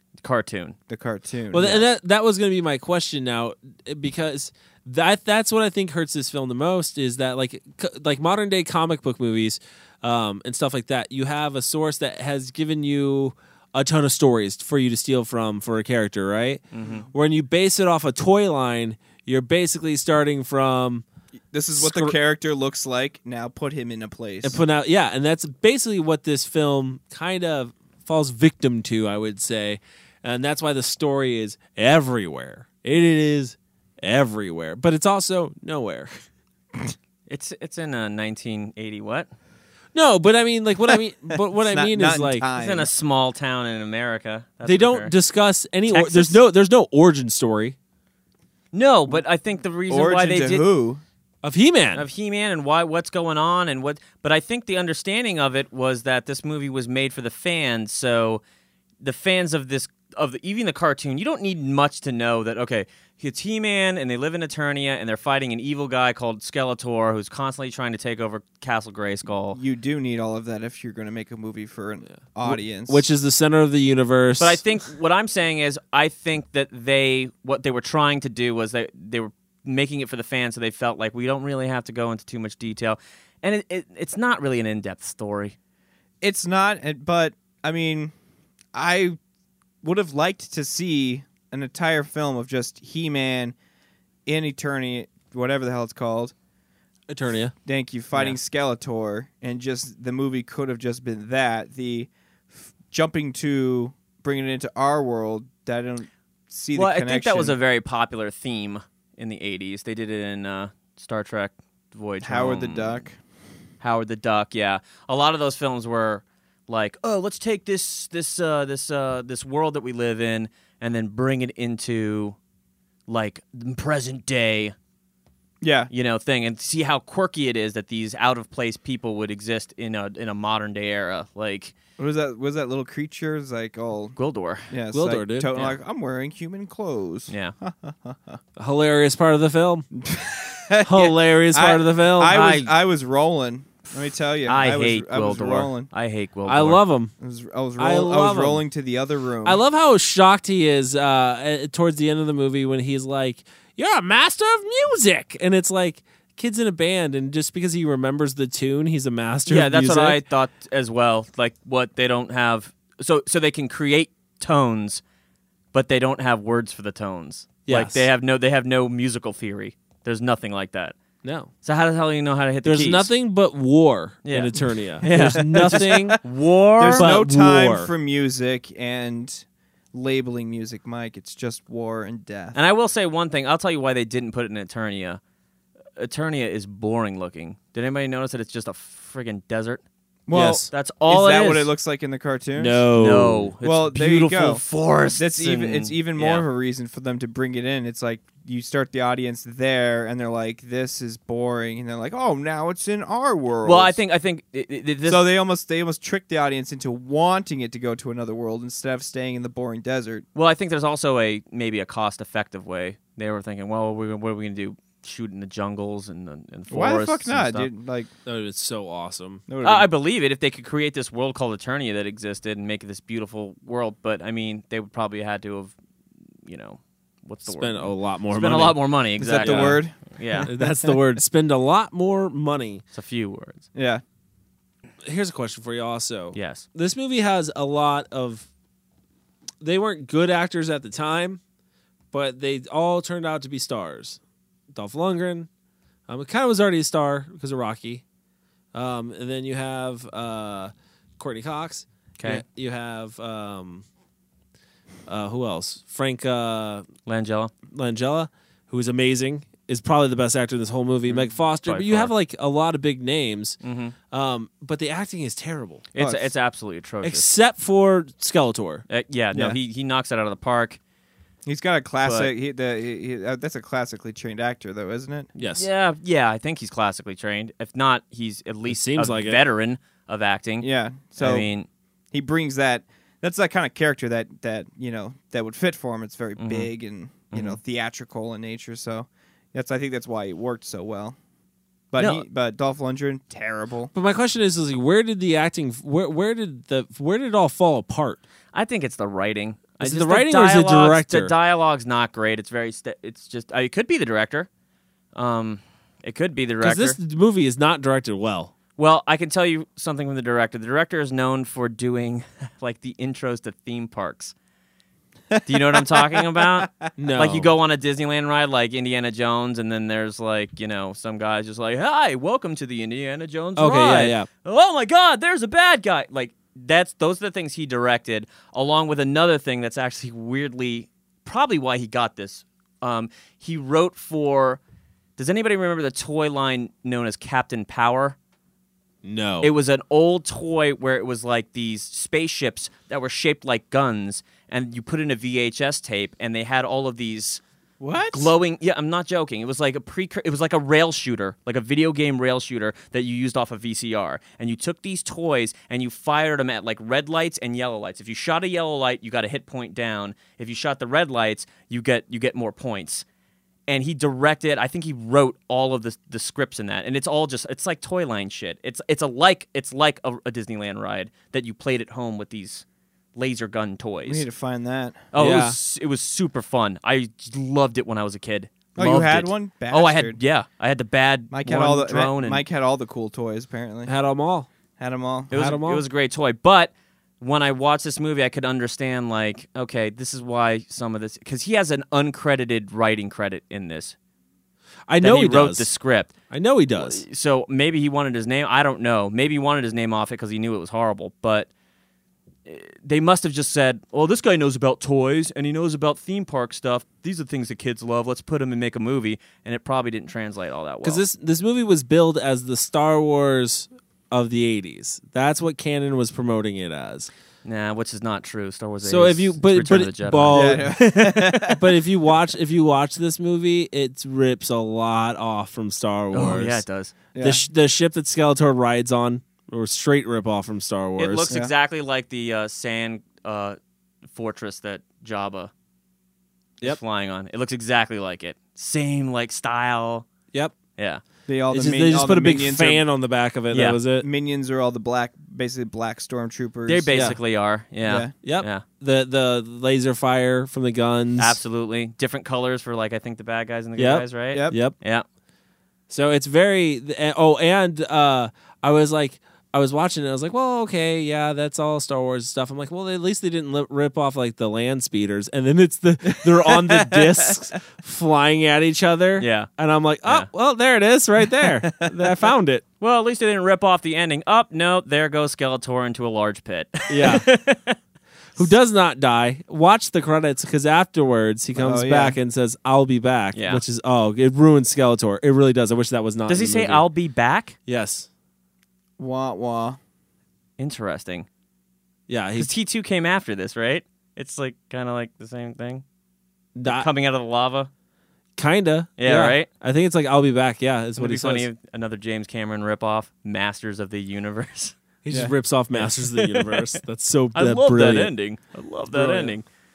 cartoon. the cartoon. Well, th- and that that was going to be my question now, eh, because that that's what I think hurts this film the most is that like c- like modern day comic book movies um, and stuff like that. You have a source that has given you a ton of stories for you to steal from for a character, right? When you base it off a toy line, you're basically starting from this is what the Scr- character looks like. Now put him in a place. and put out yeah and that's basically what this film kind of falls victim to i would say and that's why the story is everywhere it is everywhere but it's also nowhere It's it's in a 1980 what? no but i mean like what i mean but what It's i not- mean not is in like time. It's in a small town in America. That's they for don't sure. discuss any or, Texas? there's no there's no origin story No, but I think the reason Origin why they to did who? of he-man of He-Man and why what's going on and what but I think the understanding of it was that this movie was made for the fans so the fans of this of the, even the cartoon you don't need much to know that okay it's He-Man and they live in Eternia and they're fighting an evil guy called Skeletor who's constantly trying to take over Castle Grayskull You do need all of that if you're going to make a movie for an audience. which is the center of the universe But I think what I'm saying is, I think that they what they were trying to do was they they were making it for the fans, so they felt like we don't really have to go into too much detail, and it, it, it's not really an in-depth story. it's not and- but i mean i would have liked to see an entire film of just he-man in eternity whatever the hell it's called eternia thank you fighting skeletor and just the movie could have just been that the f- jumping to bringing it into our world that i don't see well, the I connection think that was a very popular theme in the '80s. They did it in uh, Star Trek: Voyage. howard the Home. duck Howard the Duck. Yeah, a lot of those films were like, oh, let's take this this uh, this uh, this world that we live in and then bring it into like the present day Yeah. you know thing and see how quirky it is that these out of place people would exist in a in a modern day era like What was that? What was that little creature? It's like all Gildor. yeah, it's Gwildor, like, dude. totem, Yeah. like I'm wearing human clothes. Yeah. Hilarious part of the film. Hilarious part of the film. I, I, was I was rolling. Let me tell you, I, was, hate I was Gwildor. rolling. I hate Gwildor. love him. I was I was, roll, I I love was 'em. rolling to the other room. I love how shocked he is uh, uh, towards the end of the movie when he's like, "You're a master of music," and it's like kids in a band, and just because he remembers the tune, he's a master. Yeah, of that's what I music. thought as well. Like what they don't have so so they can create tones, but they don't have words for the tones. Like Yes. they have no they have no musical theory. There's nothing like that. No, So how the hell do you know how to hit the there's keys? nothing but war in Yeah. Eternia. There's nothing. war. There's but no time war. for music and labeling music, Mike. It's just war and death. And I will say one thing. I'll tell you why they didn't put it in Eternia. Eternia is boring looking. Did anybody notice that it's just a friggin' desert? well, Yes. That's all is it that is. what it looks like in the cartoons? no, No. It's Well, there you beautiful go. forests. That's even. and- It's even more yeah. of a reason for them to bring it in. It's like you start the audience there, and they're like, "This is boring," and they're like, "Oh, now it's in our world." Well, I think I think it, it- it- this, so. They almost they almost tricked the audience into wanting it to go to another world instead of staying in the boring desert. Well, I think there's also a maybe a cost-effective way. They were thinking, well, we, what are we going to do? Shoot in the jungles and the and forests? Why the fuck and not, stuff? dude? Like, Oh, it's so awesome. that would've Uh, I been- believe it if they could create this world called Eternia that existed and make it this beautiful world. But I mean, they would probably had to have, you know, what's the Spend word? a lot more. Spend a money. lot more money. is that Exactly. the word? Yeah, That's the word. Spend a lot more money. it's a few words. Yeah. Here's a question for you. Also, Yes. this movie has a lot of they weren't good actors at the time, but they all turned out to be stars. Dolph Lundgren, um, it kind of was already a star because of Rocky, um, and then you have uh, Courtney Cox. Okay. you have um, uh, who else? Frank uh, Langella. Langella, who is amazing, is probably the best actor in this whole movie. Meg Foster, Mm-hmm. by but you far. Mm-hmm. have like a lot of big names, um, but the acting is terrible It's it's- it's absolutely atrocious. except for Skeletor. Uh, yeah, no, Yeah. he he knocks it out of the park. He's got a classic. He, the, he, he- uh, that's a classically trained actor, though, isn't it? Yes. Yeah, yeah, I think he's classically trained. If not, he's at least seems a like it. veteran of acting. Yeah. So I mean, he brings that. That's that kind of character that that you know that would fit for him. It's Mm-hmm. very big and you know theatrical in nature. So that's I think that's why it worked so well. But No. he, but Dolph Lundgren terrible. But my question is, is like, where did the acting, where, where did the, where did it all fall apart? I think it's the writing. I Is it just- the writing or is it the dialogue's- director? The dialogue's not great. It's very. St- it's just. Uh, it could be the director. Um, it could be the Because director. this movie is not directed well. well, I can tell you something from the director. The director is known for doing like the intros to theme parks. Do you know what I'm talking about? No, Like you go on a Disneyland ride, like Indiana Jones, and then there's like you know some guys just like, "Hi, welcome to the Indiana Jones Okay, yeah, ride." yeah. Oh my God, there's a bad guy. Like that's those are the things he directed, along with another thing that's actually weirdly probably why he got this. Um, he wrote for. Does anybody remember the toy line known as Captain Power? no. It was an old toy where it was like these spaceships that were shaped like guns, and you put in a VHS tape, and they had all of these What? glowing. Yeah, I'm not joking. It was like a pre. It was like a rail shooter, like a video game rail shooter that you used off a VCR. And you took these toys and you fired them at like red lights and yellow lights. If you shot a yellow light, you got a hit point down. If you shot the red lights, you get you get more points. And he directed. I think he wrote all of the the scripts in that. And it's all just it's like toy line shit. It's it's a like it's like a, a Disneyland ride that you played at home with these laser gun toys. We need to find that. Oh, it Yeah. was it was super fun. I loved it when I was a kid. Oh, you Loved had it. one? Oh, I had Bastard. yeah, I had the bad Mike one had all the drone. and Mike had all the cool toys. Apparently had them all. had them all. it was had a, 'em it all. was a great toy. But when I watched this movie, I could understand like okay, this is why some of this because he has an uncredited writing credit in this. I That know he, he, wrote does. the script, I know he does. so maybe he wanted his name. I don't know. Maybe he wanted his name off it because he knew it was horrible. But eh, they must have just said, "Well, this guy knows about toys and he knows about theme park stuff. These are things that kids love. Let's put him and make a movie." And it probably didn't translate all that well. Because this this movie was billed as the Star Wars of the '80s. That's what Canon was promoting it as. Nah, which is not true. Star Wars. So 8 if you is but Return but of the Jedi. ball, Yeah, I know. but if you watch if you watch this movie, it rips a lot off from Star Wars. Oh, yeah, it does. Yeah. The sh- the ship that Skeletor rides on, or straight rip off from Star Wars. It looks Yeah. exactly like the uh, sand uh, fortress that Jabba Yep. is flying on. It looks exactly like it. Same like style. Yep. Yeah. They all the It's just- min- they all just put the a big minions fan on the back of it. Yeah. That was Are, it. minions are all the black, basically black stormtroopers. They basically are. Yeah. Yeah. Yep. Yeah. The the laser fire from the guns. Absolutely. Different colors for like I think the bad guys and the good Yep. guys, right? Yep. Yep. Yeah. So it's very. th- and- Oh, and uh, I was like, I was watching it. I was like, well, okay, yeah, that's all Star Wars stuff. I'm like, well, at least they didn't li- rip off like the land speeders. And then it's the they're on the discs flying at each other. Yeah. And I'm like, oh, Yeah. well, there it is, right there. I found it. Well, at least they didn't rip off the ending. Up, no, there goes Skeletor into a large pit. Yeah. Who does not die? Watch the credits because afterwards he comes Oh, yeah. back and says, "I'll be back," Yeah. which is oh, it ruins Skeletor. It really does. I wish that was not. Does in he the say movie. I'll be back? Yes. wah wah. Interesting. Yeah. Because He's T two came after this, right? It's like kind of like the same thing. not, Coming out of the lava. Kinda. Yeah, right? I think it's like I'll be back. Yeah, is Would what be he funny says. if another James Cameron ripoff, Masters of the Universe. He just Yeah. rips off Masters of the Universe. That's so I that's love brilliant. that ending. I love that brilliant. ending.